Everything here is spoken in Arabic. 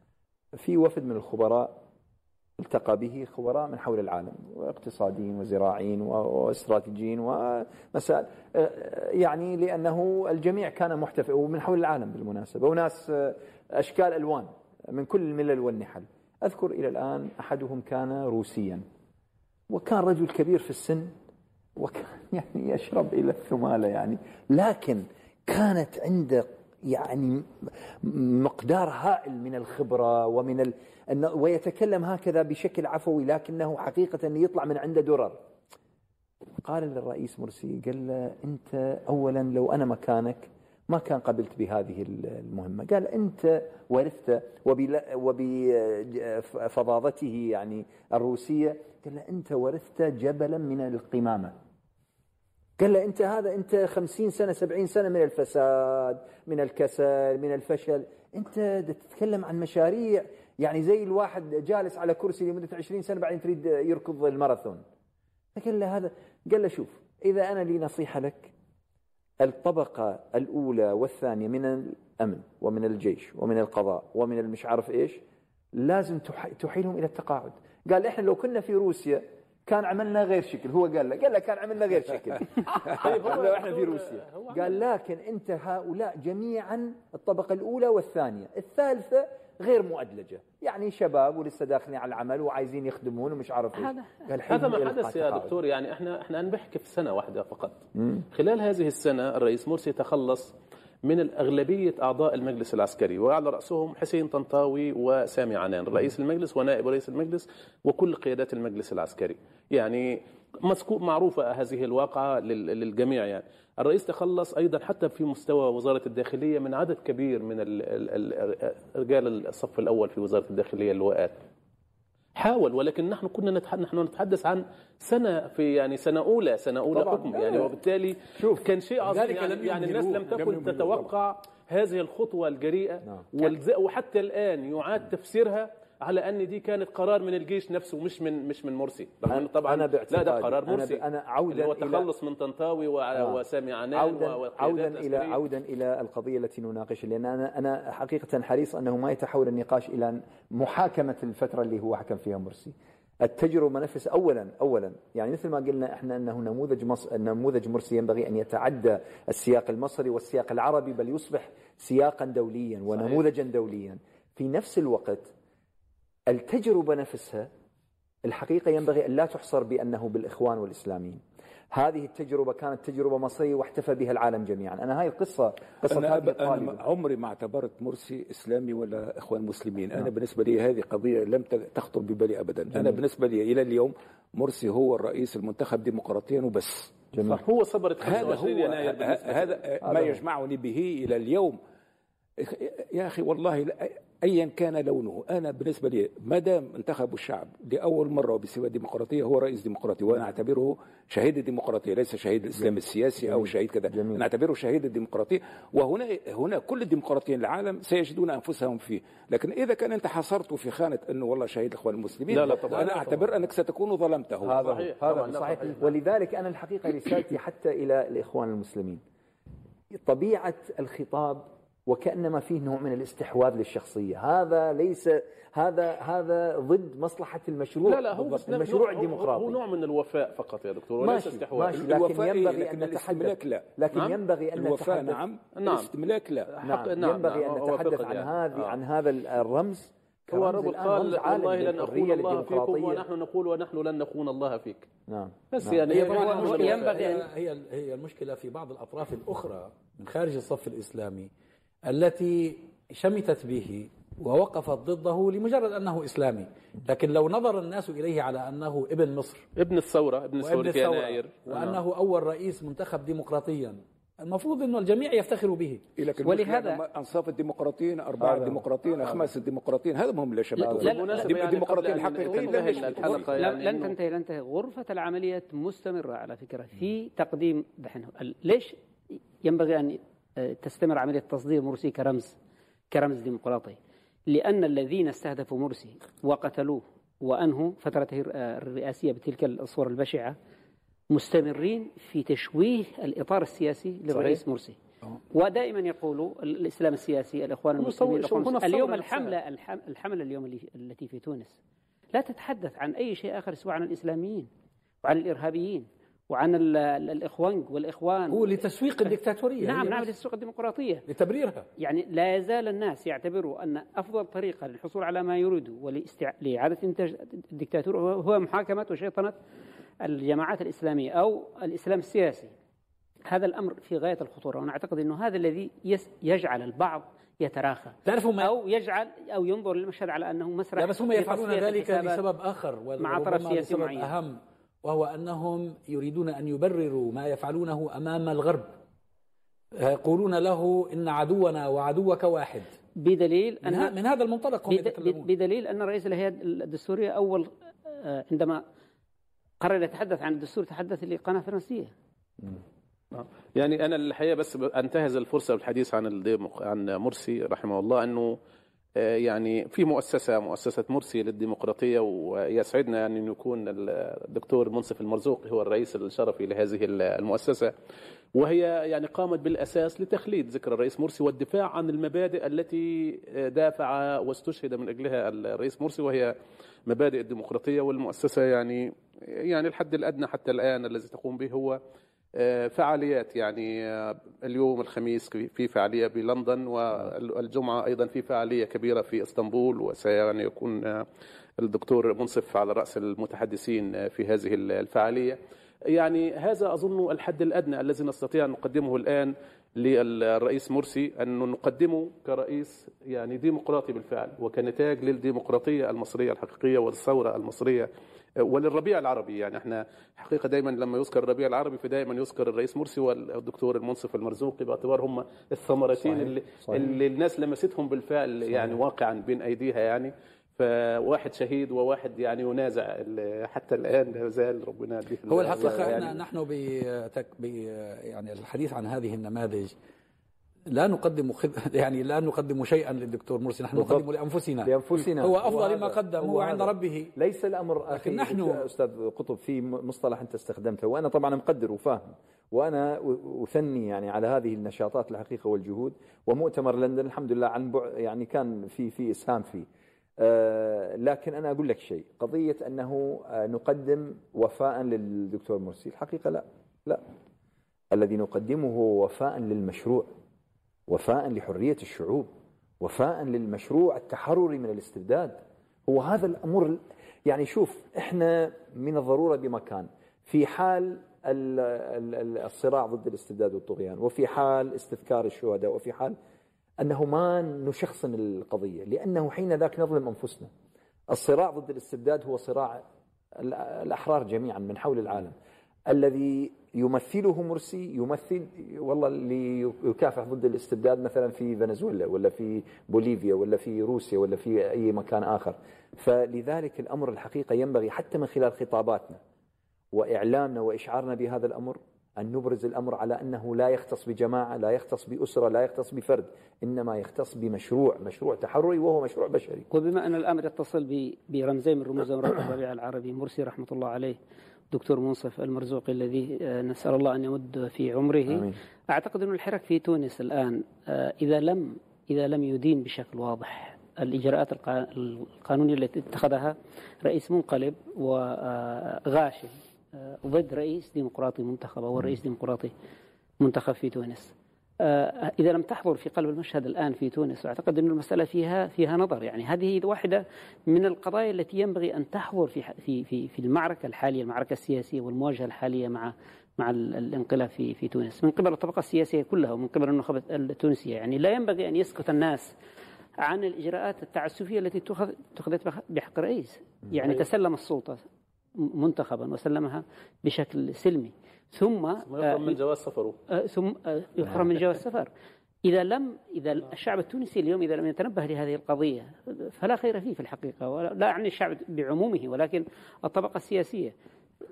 في وفد من الخبراء التقى به خبراء من حول العالم اقتصاديين وزراعيين واستراتيجيين ومسائل آه، يعني لأنه الجميع كان محتفل ومن حول العالم بالمناسبة وناس آه، أشكال ألوان من كل الملل والنحل. أذكر إلى الآن أحدهم كان روسيا وكان رجل كبير في السن وكان يعني يشرب إلى الثمالة يعني لكن كانت عنده يعني مقدار هائل من الخبرة ومن ال... ويتكلم هكذا بشكل عفوي لكنه حقيقة يطلع من عنده درر. قال للرئيس مرسي قال له أنت اولا لو أنا مكانك ما كان قبلت بهذه المهمة. قال أنت ورثت وبفظاظته يعني الروسية. قال له أنت ورثت جبلا من القمامة. قال له انت هذا انت خمسين سنة سبعين سنة من الفساد من الكسل من الفشل. انت تتكلم عن مشاريع يعني زي الواحد جالس على كرسي لمدة 20 سنة بعدين تريد يركض الماراثون. فقال له هذا قال له شوف إذا أنا لي نصيحة لك الطبقة الأولى والثانية من الأمن ومن الجيش ومن القضاء ومن المش عارف إيش لازم تح- تحيلهم إلى التقاعد. قال إحنا لو كنا في روسيا كان عملنا غير شكل. هو قال له قال له كان عملنا غير شكل. طيب هو إحنا في روسيا. قال لكن أنت هؤلاء جميعا الطبقة الأولى والثانية. الثالثة غير مؤدلجة. يعني شباب ولسه داخلين على العمل وعايزين يخدمون ومش عارف إيش. هذا- قال هذا ما حدث يا. دكتور يعني إحنا إحنا نحكي في سنه واحدة فقط. خلال هذه السنة الرئيس مرسي تخلص من الأغلبية أعضاء المجلس العسكري وعلى رأسهم حسين طنطاوي وسامي عنان رئيس المجلس ونائب رئيس المجلس وكل قيادات المجلس العسكري. يعني مسكو معروفة هذه الواقعة لل- للجميع يعني. الرئيس تخلص أيضا حتى في مستوى وزارة الداخلية من عدد كبير من ال- ال- ال- رجال الصف الأول في وزارة الداخلية اللواءات. حاول ولكن نحن كنا نتح... نحن نتحدث عن سنة في يعني سنة أولى سنة أولى طبعاً. حكم يعني وبالتالي شوف كان شيء عظيم يعني, لم يعني الناس. لم تكن تتوقع هذه الخطوة الجريئة والز... وحتى الآن يعاد تفسيرها على أن دي كانت قرار من الجيش نفسه مش من مش من مرسي رغم طبعا أنا لا ده قرار مرسي أنا عوداً اللي هو تخلص من طنطاوي و... آه. وسامي عنان عودا عودا إلى. عودا إلى القضية التي نناقشها لأن أنا أنا حقيقة حريص أنه ما يتحول النقاش إلى محاكمة الفترة اللي هو حكم فيها مرسي. التجربة نفس اولا اولا يعني مثل ما قلنا إحنا أنه نموذج مص... نموذج مرسي ينبغي أن يتعدى السياق المصري والسياق العربي بل يصبح سياقا دوليا ونموذجا دوليا. في نفس الوقت التجربة نفسها الحقيقة ينبغي أن لا تحصر بأنه بالإخوان والإسلاميين. هذه التجربة كانت تجربة مصرية واحتفى بها العالم جميعا. أنا هاي القصة قصة أنا, أب... أنا عمري ما اعتبرت مرسي إسلامي ولا إخوان مسلمين. أنا بالنسبة لي هذه قضية لم تخطر ببالي أبدا. أنا بالنسبة لي إلى اليوم مرسي هو الرئيس المنتخب ديمقراطيا وبس. جميل. هو صبرت هذا 25 هو هذا ما يجمعني به إلى اليوم. يا أخي والله لا- ايا كان لونه. أنا بالنسبة لي ما دام انتخبوا الشعب لأول مرة وبصفه ديمقراطيه هو رئيس ديمقراطي وأنا أعتبره شهيد الديمقراطية ليس شهيد الإسلام السياسي أو شهيد كذا. جميل. أنا أعتبره شهيد الديمقراطية وهنا هنا كل الديمقراطيين العالم سيجدون أنفسهم فيه. لكن إذا كان أنت حصرته في خانة أنه والله شهيد الاخوان المسلمين لا لا طبعاً. أنا أعتبر أنك ستكون ظلمته. هذا صحيح، هذا صحيح. صحيح. ولذلك أنا الحقيقة رسالتي حتى إلى الإخوان المسلمين. طبيعة الخطاب وكأنما فيه نوع من الاستحواذ للشخصية هذا ليس هذا هذا ضد مصلحة المشروع لا لا هو بس المشروع نوع- الديمقراطي هو نوع من الوفاء فقط يا دكتور وليس ماشي استحواذ ماشي لكن الوفاء إيه؟ ينبغي الاستملاك نتحدث لا. لكن نعم. ينبغي أن الوفاء نتحدث نعم نعم. الاستملاك لا حق- نعم, نعم، ينبغي نعم، أوافقك نتحدث عن يعني. هذه آه. عن هذا الرمز هو الآن قال والله لن للحرية الله فيكم ونحن نقول ونحن لن نخون الله فيك نعم بس نعم. يعني هي. ينبغي هي هي المشكلة في بعض الأطراف الأخرى من خارج الصف الإسلامي التي شمتت به ووقفت ضده لمجرد أنه إسلامي، لكن لو نظر الناس إليه على أنه ابن مصر ابن الثورة ابن وابن الثورة في الثورة يناير وأنه أول رئيس منتخب ديمقراطيا. المفروض إنه الجميع يفتخر به. لكن ولهذا- أنصاف الديمقراطيين اربعه ديمقراطيين خمس ديمقراطيين هذا هم اللي شباب يعني الديمقراطيين الحقيقيين يعني لن إنه- تنتهي لن تنتهي. غرفة العملية مستمرة على فكرة في تقديم دحين. ليش ينبغي أن آه، تستمر عملية تصدير مرسي كرمز كرمز ديمقراطي. لأن الذين استهدفوا مرسي وقتلوه وأنهوا فترته الرئاسية بتلك الصورة البشعة مستمرين في تشويه الإطار السياسي للرئيس مرسي. ودائما يقولوا ال- الإسلام السياسي الإخوان المسلمين. اليوم. الحملة الحم- الحملة اليوم التي في تونس. لا تتحدث عن أي شيء آخر سوى عن الإسلاميين وعن الإرهابيين. وعن ال- ال- الإخوان والإخوان هو لتسويق الدكتاتورية نعم نعم بس للسوق الديمقراطية لتبريرها يعني لا يزال الناس يعتبروا أن أفضل طريقة للحصول على ما يريدوا ولاستع... لإعادة إنتاج الدكتاتورة هو- محاكمة وشيطنة الجماعات الإسلامية أو الإسلام السياسي هذا الأمر في غاية الخطورة وأنا أعتقد أنه هذا الذي. يجعل البعض يتراخى تعرفوا ما أو يجعل أو ينظر للمشهد على أنه مسرح لا بس هم يفعلون ذلك. لسبب آخر مع طرف سياسي معين. أهم وهو أنهم يريدون أن يبرروا ما يفعلونه أمام الغرب. يقولون له إن عدونا وعدوك واحد. بدليل من, أن من هذا المنطلق هم يتكلمون. بدليل أن رئيس الهيئة الدستورية أول آه، عندما قرر يتحدث عن الدستور تحدث لقناة فرنسية. يعني أنا الحقيقة بس أنتهز الفرصة بالحديث عن. عن مرسي رحمه الله أنه آه، يعني في مؤسسة مؤسسة مرسي للديمقراطية ويسعدنا يعني انه يكون الدكتور منصف المرزوقي هو الرئيس الشرفي لهذه المؤسسة. وهي يعني قامت بالأساس لتخليد ذكر الرئيس مرسي والدفاع عن المبادئ التي دافع واستشهد من أجلها الرئيس مرسي وهي مبادئ الديمقراطية. والمؤسسة يعني يعني الحد الأدنى حتى الآن الذي تقوم به هو آه، فعاليات. يعني آه، اليوم الخميس في فعالية بلندن والجمعة أيضا في فعالية كبيرة في إسطنبول وسيعني يكون آه، الدكتور منصف على رأس المتحدثين آه، في هذه الفعالية. يعني هذا أظن الحد الأدنى الذي نستطيع أن نقدمه الآن للرئيس مرسي أن نقدمه كرئيس يعني ديمقراطي بالفعل وكنتاج للديمقراطية المصرية الحقيقية والثورة المصرية وللربيع العربي يعني إحنا حقيقة دايما لما يذكر الربيع العربي فدايما يذكر الرئيس مرسي والدكتور المنصف المرزوقي باعتبار هم الثمرتين صحيح، اللي, صحيح. اللي الناس لمستهم بالفعل يعني واقعا بين أيديها يعني فواحد شهيد وواحد يعني ينازع حتى الآن لا زال ربنا هو ال- الحقيقة يعني إحنا نحن. يعني الحديث عن هذه النماذج لا نقدم خد... يعني لا نقدم شيئا للدكتور مرسي نحن. نقدم لأنفسنا. لأنفسنا. هو أفضل ما قدم هو عند هذا. ربه. ليس الأمر أخي. نحن- أستاذ قطب في مصطلح أنت استخدمته وأنا طبعا مقدر وفاهم. وأنا أثني يعني على هذه النشاطات الحقيقة والجهود ومؤتمر لندن الحمد لله عن بعد يعني كان في في إسهام فيه. آه، لكن أنا أقول لك شيء قضية أنه آه، نقدم وفاء للدكتور مرسي الحقيقة لا. لا. الذي نقدمه هو وفاء للمشروع. وفاء لحرية الشعوب وفاء للمشروع التحرري من الاستبداد. هو هذا الأمر ال- يعني شوف إحنا من الضرورة بمكان في حال ال- ال- ال- الصراع ضد الاستبداد والطغيان وفي حال استذكار الشهداء وفي حال أنه ما نشخصن القضية لأنه حين ذاك نظلم أنفسنا. الصراع ضد الاستبداد هو صراع ال- الأحرار جميعا من حول العالم. الذي يمثله مرسي يمثل والله اللي يكافح ضد الاستبداد مثلا في فنزويلا ولا في بوليفيا ولا في روسيا ولا في أي مكان آخر فلذلك الأمر الحقيقة ينبغي حتى من خلال خطاباتنا وإعلامنا وإشعارنا بهذا الأمر أن نبرز الأمر على أنه لا يختص بجماعة، لا يختص بأسرة، لا يختص بفرد، إنما يختص بمشروع، مشروع تحرري وهو مشروع بشري. وبما أن الأمر يتصل برمزين من رموز الربيع العربي مرسي رحمة الله عليه دكتور منصف المرزوقي الذي آه، نسأل الله أن يمد في عمره. آمين. أعتقد أن الحراك في تونس الآن آه، إذا لم إذا لم يدين بشكل واضح الإجراءات القا- القانونية التي اتخذها رئيس منقلب وغاشم ضد رئيس ديمقراطي منتخب أو رئيس ديمقراطي منتخب في تونس. آه، إذا لم تحضر في قلب المشهد الآن في تونس أعتقد أن المسألة فيها فيها نظر. يعني هذه واحدة من القضايا التي ينبغي أن تحضر في في في في المعركة الحالية المعركة السياسية والمواجهة الحالية مع مع ال- الانقلاب في في تونس. من قبل الطبقة السياسية كلها ومن قبل النخبة التونسية. يعني لا ينبغي أن يسكت الناس عن الإجراءات التعسفية التي اتخذ- اتخذت بح- بحق الرئيس يعني تسلم السلطة منتخبا وسلمها بشكل سلمي. ثم ويحرم من جواز سفره. آه، ثم آه، يحرم من جواز السفر إذا لم إذا الشعب التونسي اليوم إذا لم يتنبه لهذه القضية فلا خير فيه في الحقيقة ولا لا أعني الشعب بعمومه ولكن الطبقة السياسية.